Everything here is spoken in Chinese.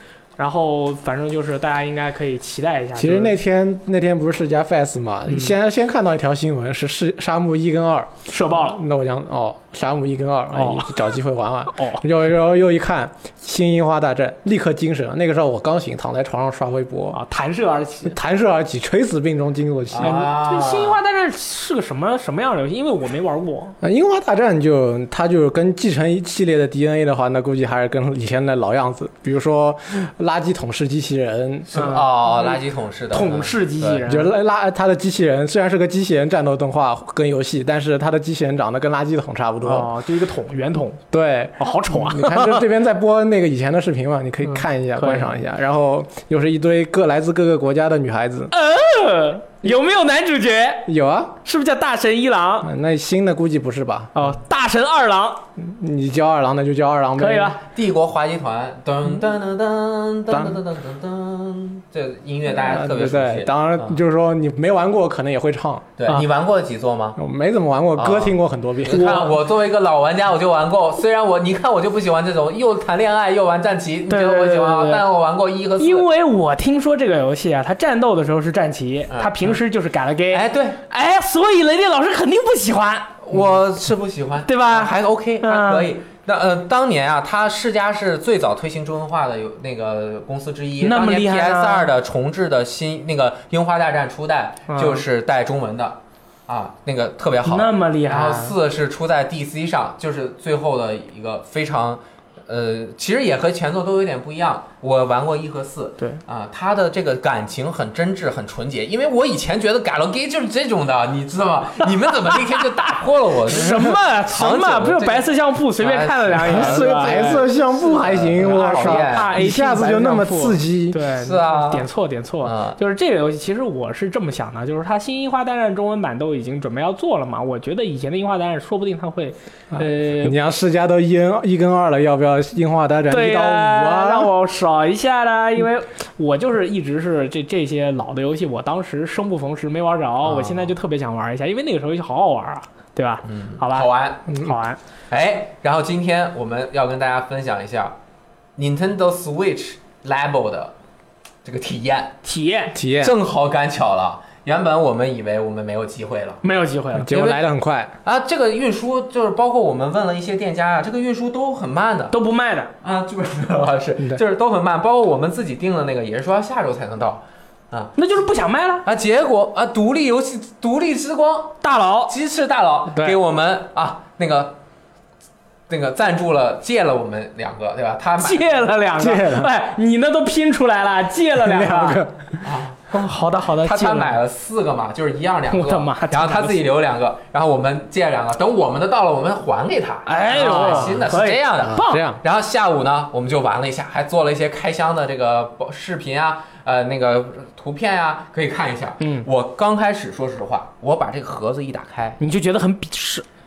然后反正就是大家应该可以期待一下。其就实是那天那天不是世嘉 FES 嘛，嗯先先看到一条新闻是是沙漠一跟二射爆了，那我想哦，沙漠一跟二，哦哎找机会玩玩。 哦，又又又一看《新樱花大战》，立刻精神了。那个时候我刚醒，躺在床上刷微博，啊，弹射而起。哎弹射而起，垂死病中惊坐起。啊这《新樱花大战》是个什么什么样的游戏？因为我没玩过。呃，樱花大战就它就是跟继承一系列的 DNA 的话，那估计还是跟以前的老样子，比如说垃圾桶式机器人，是吧哦，垃圾桶式嗯的嗯桶式机器人就是拉拉它的机器人虽然是个机器人战斗动画跟游戏，但是它的机器人长得跟垃圾桶差不多。哦，就一个桶，圆桶，对，嗯嗯哦，好丑啊！你看这这边在播那个以前的视频嘛，你可以嗯看一下、可以观赏一下。然后又是一堆各来自各个国家的女孩子，呃，有没有男主角？有啊，是不是叫大神一郎？嗯那新的估计不是吧？哦，大神二郎，你叫二郎那就叫二郎呗。啊可以啊吧？帝国滑稽团，噔噔噔噔噔噔噔噔噔，这音乐大家特别呃熟对，悉。嗯当然就是说你没玩过，可能也会唱。对啊你玩过几座吗？我没怎么玩过，啊歌听过很多遍。你看我作为一个老玩家，我就玩过。虽然我你看我就不喜欢这种又谈恋爱又玩战棋，你觉对得我对对喜欢吗？对但我玩过一和四。因为我听说这个游戏啊，它战斗的时候是战旗，嗯它平时就是改了 gay，哎，对，哎，所以雷电老师肯定不喜欢，我是不喜欢，啊对吧还 OK，嗯还可以。那呃，当年啊，它世嘉是最早推行中文化的有那个公司之一。那么厉害啊 PS 二的重置的新那个《樱花大战》初代嗯就是带中文的，啊，那个特别好。那么厉然害后，四是出在 DC 上，就是最后的一个非常，呃，其实也和前作都有点不一样。我玩过一和四，对啊，他的这个感情很真挚，很纯洁。因为我以前觉得 g a l gay 就是这种的，你知道 吗？你们怎么那天就打破了我？什么什长么，久不就这个白色相扑随便看了两眼，哎是所以吧白色相扑还行，是我啊操讨厌，啊一下子就那么刺激。对，是啊点错点错，嗯就是这个游戏，其实我是这么想的，就是它新《樱花大战》中文版都已经准备要做了嘛，我觉得以前的《樱花大战》说不定它会，呃。啊你让世嘉都一一跟二了，要不要樱花大战对一呀、到五让啊？我少一下啦，因为我就是一直是这这些老的游戏，我当时生不逢时没玩着，啊我现在就特别想玩一下，因为那个时候游戏好好玩啊，对吧？嗯， 好吧好玩。嗯好玩，哎，然后今天我们要跟大家分享一下 Nintendo Switch Level 的这个体验，体验体验，正好赶巧了。原本我们以为我们没有机会了。没有机会嗯了，结果来的很快。啊，这个运输就是包括我们问了一些店家啊，这个运输都很慢的都不卖的，啊，基本上是 嗯对就是都很慢，包括我们自己订的那个也是说要下周才能到那就是不想卖了。啊，结果啊，独立游戏独立之光大佬，鸡翅大佬对给我们啊那个那个赞助了借了我们两个对吧？他买借了两个，借了哎，你那都拼出来了，借 了 两两个。个哦，好的好的，他借他了买了四个嘛，就是一样两个，我的妈然后他自己留两个，然后我们借两个，等我们的到了我们还给他，哎呦啊新的是可以这样的，啊棒这样然后下午呢，我们就玩了一下，还做了一些开箱的这个报视频啊，呃，那个图片啊，可以看一下。嗯，我刚开始说实话，我把这个盒子一打开，你就觉得很鄙视，